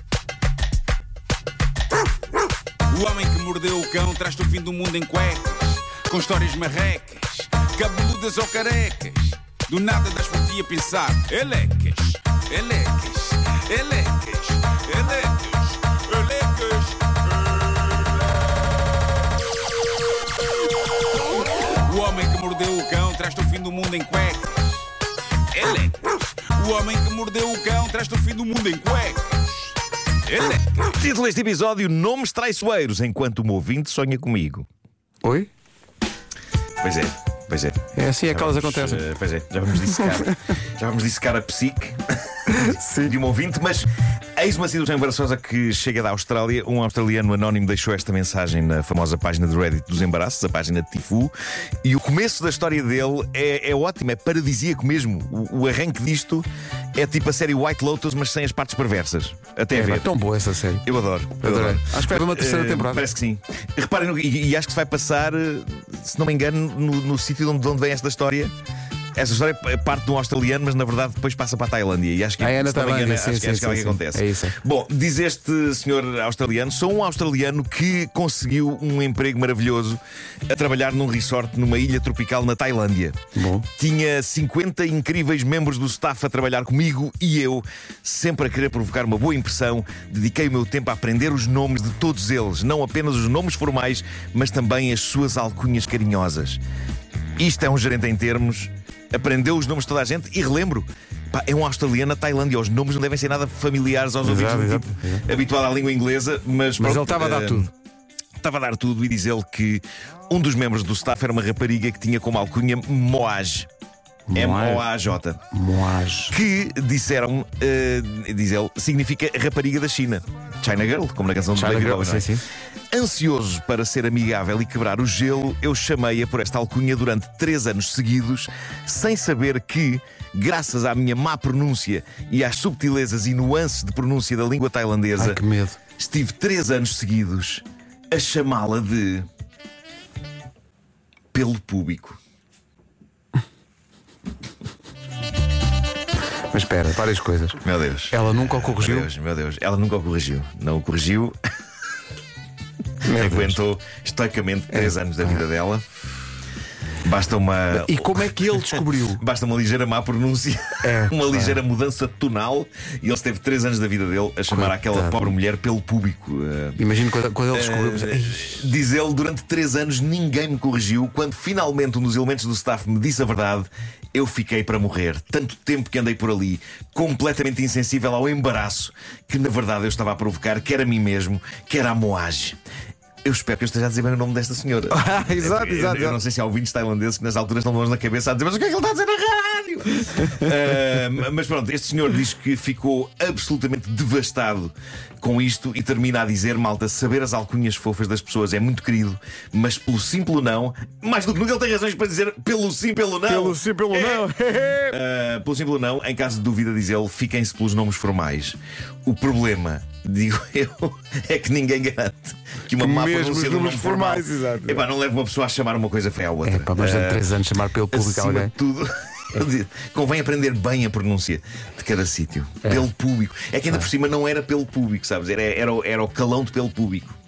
O homem que mordeu o cão traz-te o fim do mundo em cuecas, com histórias marrecas, cabeludas ou carecas. Do nada das por ti a pensar, elecas, elecas, elecas, elecas, elecas. elecas." O homem que mordeu o cão traz-te o fim do mundo em cuecas. Elecas. O homem que mordeu o cão traz-te o fim do mundo em cuecas. Elecas. Título deste episódio: Nomes Traiçoeiros, enquanto o meu ouvinte sonha comigo. Oi? Pois é, pois é. É assim é Já que elas vamos, acontecem. eh, pois é, já vamos dissecar, já vamos dissecar a psique de um ouvinte, mas assim eis uma situação embaraçosa que chega da Austrália. Um australiano anónimo deixou esta mensagem na famosa página do Reddit dos embaraços, a página de Tifu, e o começo da história dele é, é ótimo, é paradisíaco mesmo. O, o arranque disto é tipo a série White Lotus, mas sem as partes perversas. Até É, ver. pá, tão boa essa série. Eu adoro. eu Adorei. adoro. Acho que vai haver uma terceira Eh, temporada. Parece que sim. Reparem, no- e, e acho que se vai passar, eh, se não me engano, no, no sítio de onde, de onde vem esta história. Esta história é parte de um australiano, mas na verdade depois passa para a Tailândia. E acho que Ah, é na se não me Tailândia, engano, sim, acho que- sim, acho que é o sim, que sim. acontece. É isso. Bom, diz este senhor australiano: sou um australiano que conseguiu um emprego maravilhoso a trabalhar num resort numa ilha tropical na Tailândia. Bom. Tinha 50 incríveis membros do staff a trabalhar comigo e eu, sempre a querer provocar uma boa impressão, dediquei o meu tempo a aprender os nomes de todos eles, não apenas os nomes formais, mas também as suas alcunhas carinhosas. Isto é um gerente em termos, aprendeu os nomes de toda a gente e relembro. pá, é um australiano na Tailândia, os nomes não devem ser nada familiares aos Exato, ouvidos exato, do tipo habituado à língua inglesa, mas Mas pronto, ele estava a dar eh, tudo. Estava a dar tudo e diz ele que um dos membros do staff era uma rapariga que tinha como alcunha Moaj. M-O-A-J. Moage. Que disseram, eh, diz ele, significa rapariga da China. China Girl, como na canção do China David Girl, Bowie, não é? sim, sim. Ansioso para ser amigável e quebrar o gelo, eu chamei-a por esta alcunha durante três anos seguidos, sem saber que, graças à minha má pronúncia e às subtilezas e nuances de pronúncia da língua tailandesa, Ai, que medo. estive três anos seguidos a chamá-la de. pelo público. Mas espera, várias coisas. Meu Deus. Ela nunca o Meu corrigiu. Deus, meu Deus. Ela nunca o corrigiu. Não o corrigiu. Aguentou estoicamente 3 anos da vida dela. Basta uma. É. E como é que ele descobriu? Basta uma ligeira má pronúncia, É, uma ligeira mudança tonal, e ele esteve 3 anos da vida dele a chamar aquela Coitado. pobre mulher pelo público. eh, Imagino quando, quando ele descobriu. mas- é, Ai, Diz ele, durante três anos ninguém me corrigiu. Quando finalmente um dos elementos do staff me disse a verdade, eu fiquei para morrer. Tanto tempo que andei por ali, completamente insensível ao embaraço que na verdade eu estava a provocar, quer a mim mesmo, quer à Moage. Eu espero que eu esteja a dizer bem o nome desta senhora. Ah, exato, Eu- eu- exato, Eu não sei se há ouvintes tailandeses que nas alturas estão longe na cabeça a dizer, mas o que é que ele está a dizer na rádio? Ah, mas pronto, este senhor diz que ficou absolutamente devastado com isto e termina a dizer, malta, saber as alcunhas fofas das pessoas é muito querido, mas pelo sim, pelo não, mais do que nunca ele tem razões para dizer pelo sim, pelo não. Pelo sim, pelo não. Uh, pelo simples não, em caso de dúvida, diz ele, fiquem-se pelos nomes formais. O problema, digo eu, é que ninguém garante que uma Que má mesmo os pronúncia de um números nome formal, formais, exato, exato. Epá, não leva uma pessoa a chamar uma coisa feia à outra. É, pá, mas durante Uh, 3 anos chamar pelo público Acima alguém. É. de tudo, eu digo, convém aprender bem a pronúncia de cada sítio. Pelo público. É que ainda por cima não era pelo público, sabes? Era, era, o- era o calão de pelo público.